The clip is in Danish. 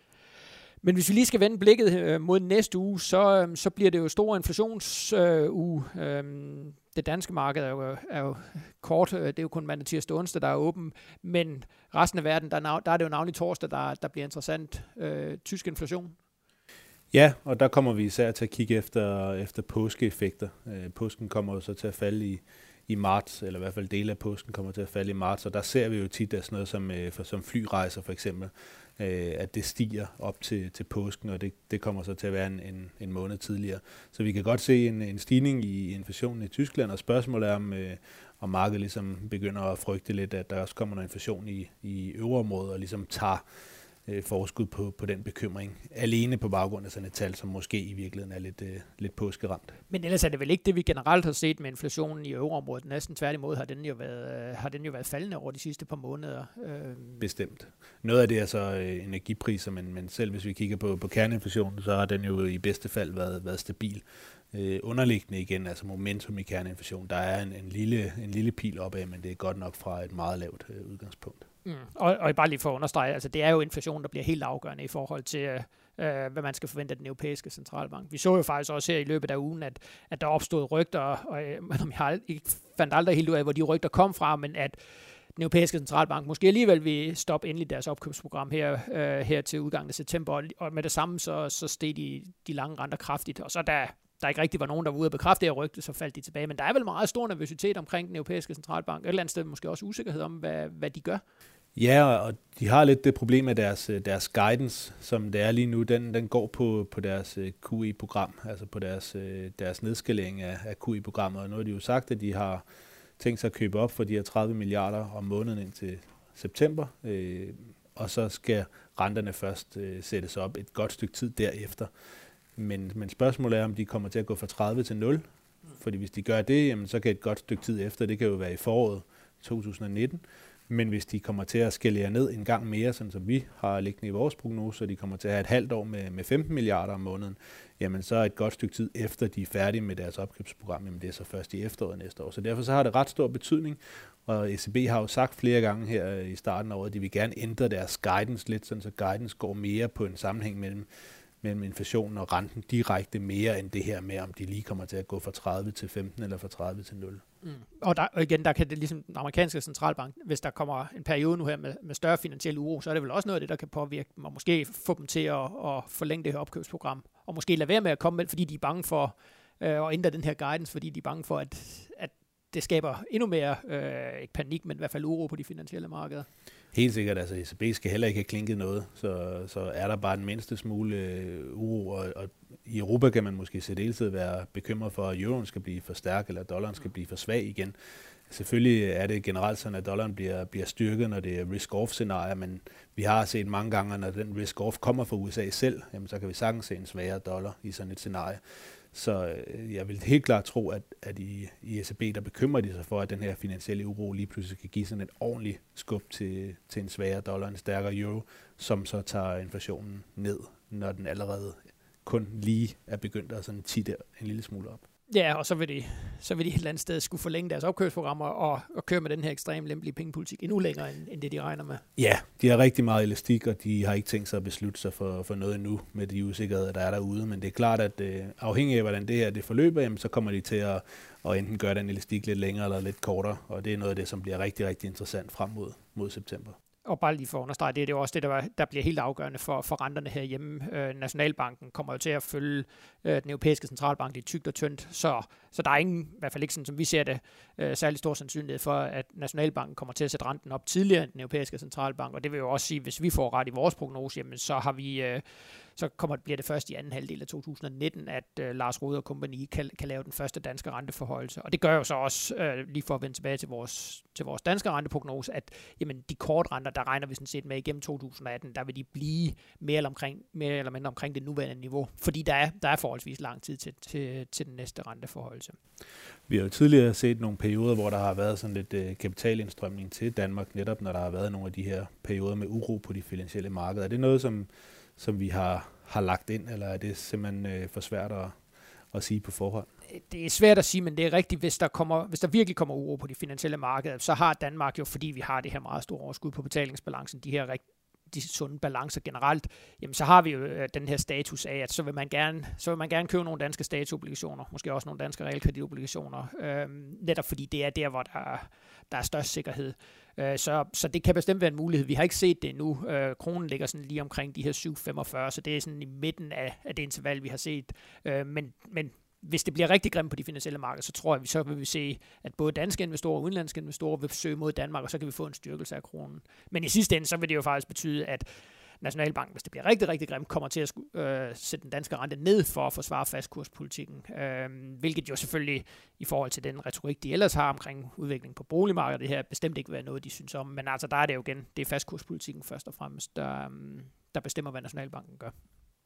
Men hvis vi lige skal vende blikket øh, mod næste uge, så, øh, så bliver det jo stor inflationsuge. Øh, det danske marked er jo, er jo kort, øh, det er jo kun mandag, tirsdag og onsdag, der er åben, men resten af verden, der, der er det jo navnlig torsdag, der, der bliver interessant. Øh, tysk inflation. Ja, og der kommer vi især til at kigge efter, efter påskeeffekter. Øh, påsken kommer jo så til at falde i, i marts, eller i hvert fald dele af påsken kommer til at falde i marts, og der ser vi jo tit, at sådan noget som, øh, for, som flyrejser for eksempel, øh, at det stiger op til, til påsken, og det, det kommer så til at være en, en, en måned tidligere. Så vi kan godt se en, en stigning i inflationen i Tyskland, og spørgsmålet er, om, øh, om markedet ligesom begynder at frygte lidt, at der også kommer noget inflation i, i øvre områder, og ligesom tager øh, forskud på, på den bekymring, alene på baggrund af sådan et tal, som måske i virkeligheden er lidt, øh, lidt påskeramt. Men ellers er det vel ikke det, vi generelt har set med inflationen i euroområdet. Næsten tværtimod har den jo været, øh, har den jo været faldende over de sidste par måneder. Øh. Bestemt. Noget af det er så øh, energipriser, men, men selv hvis vi kigger på, på kerneinflationen, så har den jo i bedste fald været, været stabil. Øh, underliggende igen, altså momentum i kerneinflation, der er en, en, lille, en lille pil opad, men det er godt nok fra et meget lavt øh, udgangspunkt. Mm. Og, og bare lige for at understrege, altså det er jo inflation, der bliver helt afgørende i forhold til, øh, øh, hvad man skal forvente af den europæiske centralbank. Vi så jo faktisk også her i løbet af ugen, at, at der opstod rygter, og øh, jeg har ikke, fandt aldrig helt ud af, hvor de rygter kom fra, men at den europæiske centralbank måske alligevel vil stoppe endelig deres opkøbsprogram her, øh, her til udgangen af september, og med det samme så, så steg de, de lange renter kraftigt, og så da der ikke rigtig var nogen, der var ude at bekræfte det her rygte, så faldt de tilbage. Men der er vel meget stor nervøsitet omkring den europæiske centralbank. Et eller andet sted måske også usikkerhed om, hvad, hvad de gør. Ja, og de har lidt det problem med deres, øh, deres guidance, som det er lige nu. Den, den går på, på deres øh, QE-program, altså på deres, øh, deres nedskalering af, af QE-programmet. Og nu har de jo sagt, at de har tænkt sig at købe op for de her 30 milliarder om måneden indtil september, øh, og så skal renterne først øh, sættes op et godt stykke tid derefter. Men, men spørgsmålet er, om de kommer til at gå fra 30 til 0. Fordi hvis de gør det, jamen, så kan et godt stykke tid efter, det kan jo være i foråret 2019, men hvis de kommer til at skalere ned en gang mere, sådan som vi har liggende i vores prognose, og de kommer til at have et halvt år med, med 15 milliarder om måneden, jamen så er et godt stykke tid efter, de er færdige med deres opkøbsprogram, jamen det er så først i efteråret næste år. Så derfor så har det ret stor betydning, og ECB har jo sagt flere gange her i starten af året, at de vil gerne ændre deres guidance lidt, sådan så guidance går mere på en sammenhæng mellem mellem inflationen og renten direkte mere end det her med, om de lige kommer til at gå fra 30 til 15 eller fra 30 til 0. Mm. Og, der, og igen, der kan det ligesom den amerikanske centralbank, hvis der kommer en periode nu her med, med større finansiel uro, så er det vel også noget af det, der kan påvirke dem, og måske få dem til at, at forlænge det her opkøbsprogram, og måske lade være med at komme med, fordi de er bange for øh, at ændre den her guidance, fordi de er bange for, at, at det skaber endnu mere, øh, ikke panik, men i hvert fald uro på de finansielle markeder. Helt sikkert, altså ECB skal heller ikke have klinket noget, så, så er der bare den mindste smule øh, uro, og, og i Europa kan man måske se deltid være bekymret for, at euroen skal blive for stærk, eller dollaren skal blive for svag igen. Selvfølgelig er det generelt sådan, at dollaren bliver, bliver styrket, når det er risk-off-scenarier, men vi har set mange gange, når den risk-off kommer fra USA selv, jamen, så kan vi sagtens se en svagere dollar i sådan et scenarie. Så øh, jeg vil helt klart tro, at, at i, i ECB, der bekymrer de sig for, at den her finansielle uro lige pludselig kan give sådan et ordentligt skub til, til en svagere dollar, en stærkere euro, som så tager inflationen ned, når den allerede kun lige er begyndt at sådan titte en lille smule op. Ja, og så vil, de, så vil de et eller andet sted skulle forlænge deres opkøbsprogrammer og, og køre med den her ekstremt lempelige pengepolitik endnu længere, end, end det de regner med. Ja, de har rigtig meget elastik, og de har ikke tænkt sig at beslutte sig for, for noget endnu med de usikkerheder, der er derude. Men det er klart, at øh, afhængig af, hvordan det her det forløber, jamen, så kommer de til at, at enten gøre den elastik lidt længere eller lidt kortere. Og det er noget af det, som bliver rigtig, rigtig interessant frem mod, mod september og bare lige for at understrege det, det er jo også det, der, der bliver helt afgørende for, for renterne herhjemme. Øh, Nationalbanken kommer jo til at følge øh, den europæiske centralbank. Lidt tykt og tyndt, så, så der er ingen, i hvert fald ikke sådan, som vi ser det, øh, særlig stor sandsynlighed for, at Nationalbanken kommer til at sætte renten op tidligere end den europæiske centralbank, og det vil jo også sige, hvis vi får ret i vores prognose, jamen, så har vi øh, så kommer, bliver det først i anden halvdel af 2019, at øh, Lars Rode og kompagni kan, kan lave den første danske renteforholdelse. Og det gør jo så også, øh, lige for at vende tilbage til vores, til vores danske renteprognose, at jamen, de kortrenter, der regner vi sådan set med igennem 2018, der vil de blive mere eller, omkring, mere eller mindre omkring det nuværende niveau, fordi der er, der er forholdsvis lang tid til, til, til den næste renteforholdelse. Vi har jo tidligere set nogle perioder, hvor der har været sådan lidt øh, kapitalindstrømning til Danmark, netop når der har været nogle af de her perioder med uro på de finansielle markeder. Er det noget, som, som vi har, har lagt ind, eller er det simpelthen øh, for svært at, at sige på forhånd? Det er svært at sige, men det er rigtigt, hvis der, kommer, hvis der virkelig kommer uro på de finansielle markeder, så har Danmark jo, fordi vi har det her meget store overskud på betalingsbalancen, de her rigt, de sunde balancer generelt, jamen så har vi jo øh, den her status af, at så vil man gerne, så vil man gerne købe nogle danske statsobligationer, måske også nogle danske realkreditobligationer, øh, netop fordi det er der, hvor der, der er størst sikkerhed. Øh, så, så det kan bestemt være en mulighed. Vi har ikke set det endnu. Øh, kronen ligger sådan lige omkring de her 7,45, så det er sådan i midten af, af det interval, vi har set. Øh, men, men hvis det bliver rigtig grimt på de finansielle markeder, så tror jeg, vi så vil vi se, at både danske investorer og udenlandske investorer vil søge mod Danmark, og så kan vi få en styrkelse af kronen. Men i sidste ende, så vil det jo faktisk betyde, at Nationalbanken, hvis det bliver rigtig, rigtig grimt, kommer til at øh, sætte den danske rente ned for at forsvare fastkurspolitikken. Øh, hvilket jo selvfølgelig i forhold til den retorik, de ellers har omkring udviklingen på boligmarkedet, det her bestemt ikke vil være noget, de synes om. Men altså, der er det jo igen, det er fastkurspolitikken først og fremmest, der, øh, der bestemmer, hvad Nationalbanken gør.